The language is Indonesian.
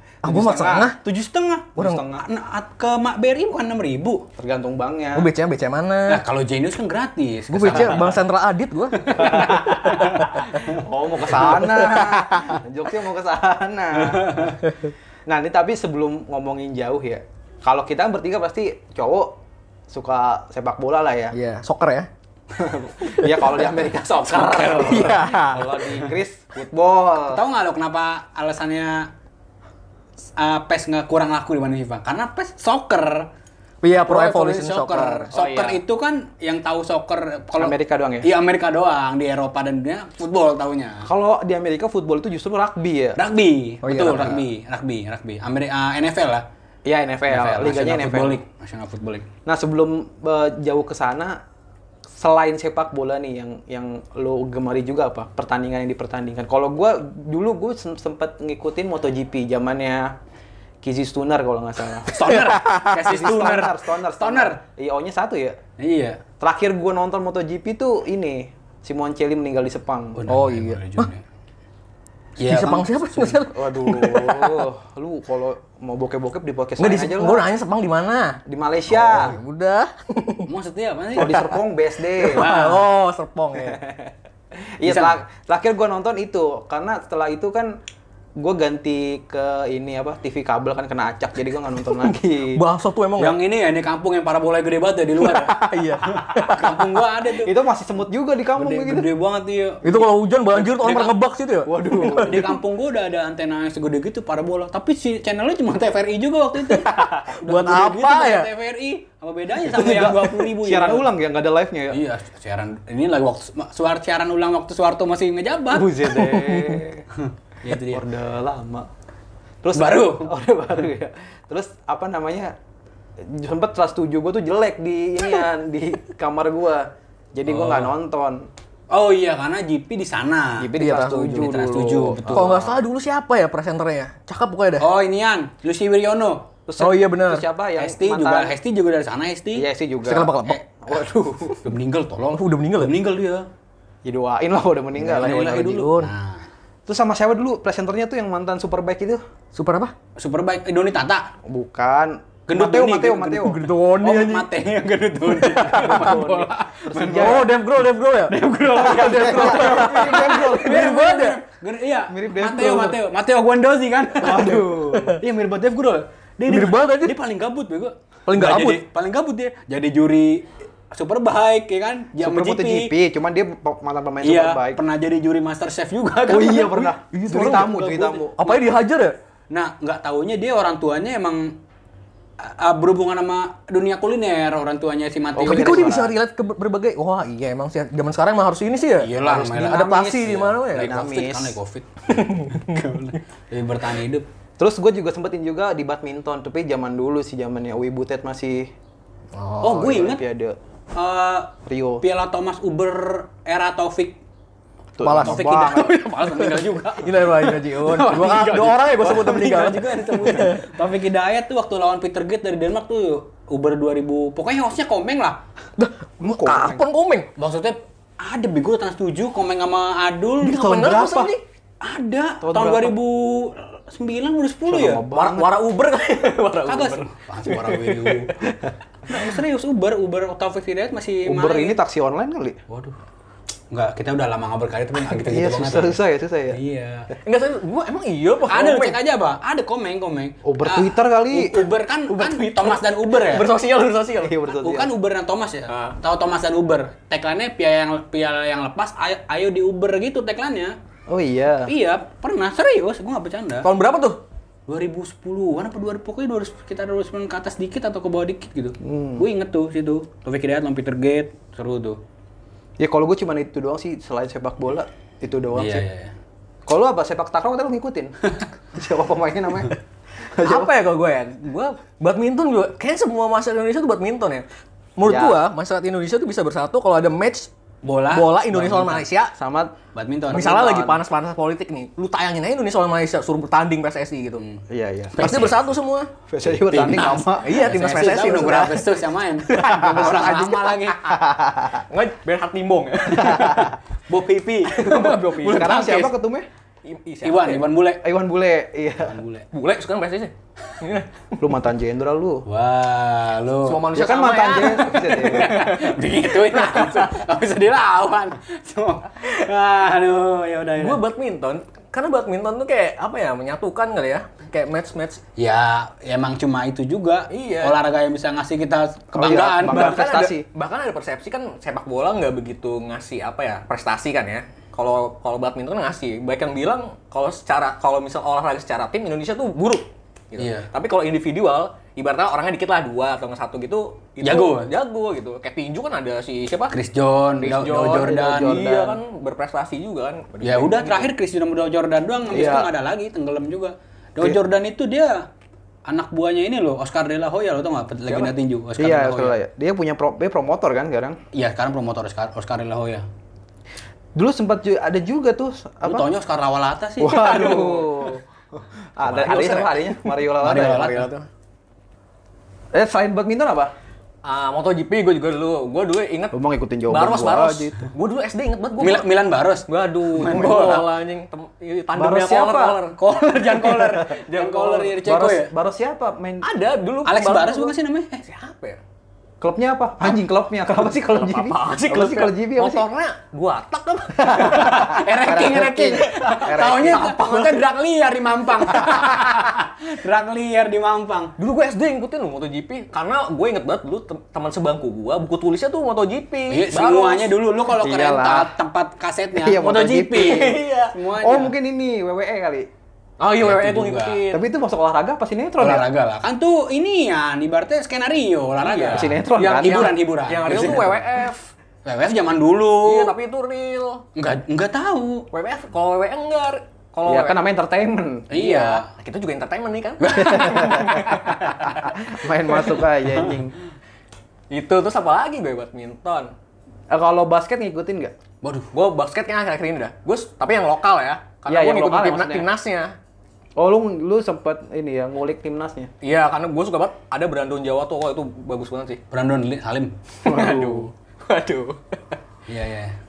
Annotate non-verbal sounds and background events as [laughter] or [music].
Ah gua pas tengah. Tujuh setengah. Orang- Setengah. Ke Mak BRI bukan enam ribu. tergantung banknya. Gue BCA BCA Nah mana? kalau Genius kan gratis. Gue BCA Kesana. Bang Sentra Adit [laughs] gua. Oh, mau ke sana. [laughs] Jokesnya mau ke sana. [laughs] Nah, ini tapi sebelum ngomongin jauh ya. Kalau kita bertiga pasti cowok suka sepak bola lah ya. Iya, soccer ya. Iya, kalau di Amerika soccer. Iya. [laughs] Kalau di Inggris football. Tahu nggak lo kenapa alasannya uh, PES nggak kurang laku dibanding FIFA? Karena PES soccer. Iya, Pro Evolution Soccer. Soccer, Oh, iya. itu kan yang tahu soccer Amerika doang ya? Iya Amerika doang di Eropa dan dunia football taunya. Kalau di Amerika football itu justru rugby ya. Rugby, Oh, iya, betul rugby. rugby, rugby, rugby. eh, Amerika NFL lah. Iya, NFL, liganya National NFL. Football League, National Football League. Nah, sebelum eh, jauh ke sana selain sepak bola nih yang yang lo gemari juga apa? Pertandingan yang dipertandingkan. Kalau gua dulu gue sempet ngikutin MotoGP zamannya Kizi Stoner kalau nggak salah. Stoner, [laughs] kasih stoner, Stoner, Stoner, stoner. Iya, O-nya satu ya. Iya. Terakhir gua nonton MotoGP tuh ini Simoncelli meninggal di Sepang. Oh, iya. Iya, Di Sepang siapa? Nggak Waduh, lu kalau mau bokep-bokep di podcast di lain aja lu. Gue nanya Sepang di mana? Di Ya Malaysia. [laughs] udah. Maksudnya apa sih? Kalau di Serpong BSD. [laughs] oh, Serpong ya. Iya, Bisa telah- terakhir gua nonton itu karena setelah itu kan gua ganti ke ini apa TV kabel kan kena acak jadi gua nggak nonton lagi. [laughs] Bahasa tuh emang Yang ini ya, ini kampung yang para bola gede banget ya di luar. ya. [laughs] Iya. kampung gua ada tuh. itu masih semut juga di kampung gitu? Gede, begitu. gede banget iya. Itu kalau hujan banjir tuh orang Mereka- pernah ngebak situ ya. Waduh. Di kampung gua udah ada antena yang segede gitu para bola, tapi si channelnya cuma TVRI juga waktu itu. Udah Buat gede gitu, apa masih ya? TVRI, apa bedanya sama yang 20 [laughs] ribu? Siaran ulang ya nggak ada live-nya ya. Iya, siaran ini lagi waktu suar siaran ulang waktu Soeharto masih ngejabat. Buset deh. Iya, Ya, Iya. [laughs] itu dia. Orde lama. Terus Baru. [laughs] Orde baru ya. Terus apa namanya? Sempet kelas 7 gua tuh jelek di inian di kamar gua. Jadi gua nggak nonton. Oh iya, karena GP di sana. Tapi di Iya, kelas tahu. 7 Di kelas dulu. tujuh, betul. Kalau nggak salah dulu siapa ya presenternya? Cakep ya? pokoknya dah. Oh, inian, Lucy Wiryono. Terus Oh iya, benar. Terus siapa Ah, yang Hesti juga, Hesti juga dari sana Hesti. Iya sih juga. Sekarang bakal Eh, waduh, udah meninggal tolong. Oh, udah meninggal ya? Udah meninggal dia. Ya doain lah udah meninggal. Doain. Alhamdulillah Alhamdulillah, Jun. dulu. Nah, Terus sama siapa dulu presenternya tuh yang mantan superbike itu? Super apa? Superbike eh, Doni Tata. Bukan. Gendut Mateo, Doni, Mateo, gendut- Mateo. Gede Doni oh, anjing. mate [laughs] yang gendut Doni. Main bola. Oh, Dev Grohl, Dev Grohl ya? Dev Grohl. [laughs] Dev Grohl. Mirip banget ya? Gendut, Iya, Mirip Dave Mateo, Grohl. Mateo, Mateo Guandozi kan? Waduh. Iya mirip banget Dave Grohl. Dia, dia- Mirip banget, anjing. Dia paling gabut bego. Paling Nggak gabut? jadi- paling gabut dia. Jadi juri Superbike ya kan? Yang Superbike itu GP, cuman dia pe- mantan pemain Iya, Superbike. pernah jadi juri Master Chef juga kan? Oh iya [laughs] pernah. Iya, Juri sekarang tamu, udah juri gabut. tamu. Apanya dihajar ya? Nah, nggak taunya dia orang tuanya emang uh, uh, berhubungan sama dunia kuliner orang tuanya si Mateo. Oh, Tapi Pengen kok dia suara. bisa relate ke berbagai wah iya emang sih zaman sekarang mah harus ini sih ya. Iyalah, harus ada main adaptasi di mana ya. Lagi covid Dinamis. kan, lagi covid. [laughs] Lebih bertahan hidup. Terus gue juga sempetin juga di badminton, tapi zaman dulu sih zamannya Uwi Butet masih Oh, gue iya, inget Olimpiade eh, Rio. Piala Thomas Uber era Taufik. Tuh, Malas. Taufik Bang. Hidayat. [laughs] Malas meninggal [laughs] juga. Ini lagi gaji Dua dua orang ya gue sebut meninggal. Meninggal juga disebutin. Taufik Hidayat tuh waktu lawan Peter Gate dari Denmark tuh Uber 2000. Pokoknya hostnya komeng lah. Dah, mau kapan komeng? Maksudnya ada bego Trans 7 komeng sama Adul. Di Dia tahun komeng berapa terus sih? Ada. Tahun, Tahun berapa? 2009 udah 10 ya? Sama banget. Wara, wara Uber kan? Wara Kagak sih. Langsung orang Wilu. [laughs] Nah, serius Uber, Uber Taufik Hidayat masih Uber main. ini taksi online kali. Waduh. Enggak, kita udah lama nggak berkarya tapi nggak gitu-gitu Iya banget. susah susah ya susah ya. Iya. Enggak saya gua emang iya apa Ada lu komeng? cek aja, Pak. Ada komeng, komeng. Uber Ah, Twitter kali. Uber kan, kan Thomas dan Uber ya. Bersosial, bersosial. Iya betul. Bukan Uber dan Thomas ya. Tahu Thomas dan Uber. Tagline-nya piala yang piala yang lepas ayo, ayo di Uber gitu tagline-nya. Oh iya. Iya, pernah serius, gua nggak bercanda. Tahun berapa tuh? 2010-an apa 2000 pokoknya 200 sekitar 2009 ke atas dikit atau ke bawah dikit gitu. Gue inget tuh situ. Taufik Hidayat lawan Peter Gate, seru tuh. Ya kalau gue cuma itu doang sih selain sepak bola itu doang Iya, sih. iya, iya. Kalau lu apa sepak takraw tadi lu [laughs] ngikutin? Siapa pemainnya namanya? [laughs] Apa ya kalau gue ya? Gue badminton gue. Kayaknya semua masyarakat Indonesia tuh badminton ya. Menurut Ya. gua, masyarakat Indonesia tuh bisa bersatu kalau ada match Bola, bola Indonesia lawan Malaysia. Sama Badminton. Misalnya Badminton. lagi panas-panas politik nih, lu tayangin aja Indonesia lawan Malaysia, suruh bertanding PSSI gitu. iya iya. Pasti bersatu semua. Biasanya bertanding Timnas. sama. Iya, timnas PSSI PSSI tahu udah udah berapa sih yang main? Orang lama lagi. Nggak, Bernhard Timbong ya. Bo Pipi. Sekarang tangkis. siapa ketumnya? I- i- siapa Iwan, ya? Iwan Bule. Iwan Bule. Iya. Bule. Bule sekarang PSSI. Lu mantan jenderal lu. Wah, Iya. lu. Semua manusia Ya kan sama mantan ya. jenderal. [laughs] Iya, Digituin langsung. Nggak bisa dilawan. Semua. Aduh, ya udah ya. Gue badminton, karena badminton tuh kayak apa ya, menyatukan kali ya. Kayak match-match. Ya, emang cuma itu juga. Iya. Oh, Olahraga yang bisa ngasih kita kebanggaan. Bangga Bahkan ada, prestasi. bahkan ada persepsi kan sepak bola nggak begitu ngasih apa ya, prestasi kan ya. Kalau kalau badminton kan ngasih, baik yang bilang kalau secara kalau misal olahraga secara tim Indonesia tuh buruk. Gitu. Iya. Tapi kalau individual, ibaratnya orangnya dikit lah dua atau nggak satu gitu, itu Jago. jago gitu. Kayak tinju kan ada si siapa? Chris John, Chris Dao- Dao John, Jordan. Dao Iya Iya. kan berprestasi juga kan. Ya udah terakhir Chris John sama Dao Jordan doang, habis itu Iya. nggak ada lagi, tenggelam juga. Dao Jordan itu dia anak buahnya ini loh, Oscar De La Hoya lo tau nggak? Legenda tinju, Oscar De Iya, La Hoya. setelah ya. Dia punya pro, dia promotor kan sekarang. Iya, sekarang promotor Oscar, Oscar De La Hoya. Dulu sempat ju- ada juga tuh Lu apa? taunya Oscar Lawalata sih. Waduh. ada ada Mario siapa Serra. adanya? Mario Lalata. Mario ya? Lalata. Eh selain badminton apa? Ah, MotoGP gue juga dulu. Gue dulu inget Lu mau ngikutin jawaban Baros, gua Baros. aja itu. Gue dulu SD inget banget gue. Mil- Milan Baros. Gue aduh, main bola. bola anjing. Tem- iya, Tandemnya Baros siapa? Kohler, Kohler. Koller, Jan Koller. Jan Koller dari Ceko Baros, ya. Baros siapa? Main iya. Ada dulu. Alex baru- Baros bukan sih namanya? Eh, Siapa ya? klubnya apa? Anjing klubnya. Apa sih kalau GB? Apa sih Apa sih kalau GB? Apa sih? Motornya dua tak apa? Eh, ranking, ranking. Taunya takutnya drag liar di Mampang. drag liar di Mampang. Dulu gue SD ngikutin loh MotoGP karena gue inget banget dulu tem- teman sebangku gue buku tulisnya tuh MotoGP. Iya, Baros. semuanya dulu lu kalau ke Iyalah. rental tempat kasetnya Iya, MotoGP. MotoGP. Iya. Semuanya. Oh mungkin ini WWE kali. Oh iya, Ya, WWE itu tuh juga. ngikutin. Tapi itu masuk olahraga apa sinetron ya? olahraga lah. Kan tuh ini ya, ibaratnya skenario olahraga. Iya, sinetron yang kan? hiburan hiburan. Iya. Yang real tuh WWF. WWF zaman dulu. Iya, tapi itu real. Enggak enggak tahu. WWF kalau WWE enggak. Kalau E Iya WWE kan namanya entertainment. Iya. Iya. Kita juga entertainment nih kan. [laughs] Main masuk aja anjing. itu Gitu. terus apa lagi gue badminton. Eh, Kalau basket ngikutin nggak? Waduh. Gue basketnya akhir-akhir ini dah. Gue s- tapi yang lokal ya. Karena Iya, gue yang ngikutin lokal ya timna- maksudnya. timnasnya. Oh lu lu sempet ini ya ngulik timnasnya. Iya, karena gue suka banget ada Brandon Jawa tuh, oh, itu bagus banget sih. Brandon Li- Halim. Waduh. Waduh. Iya, iya.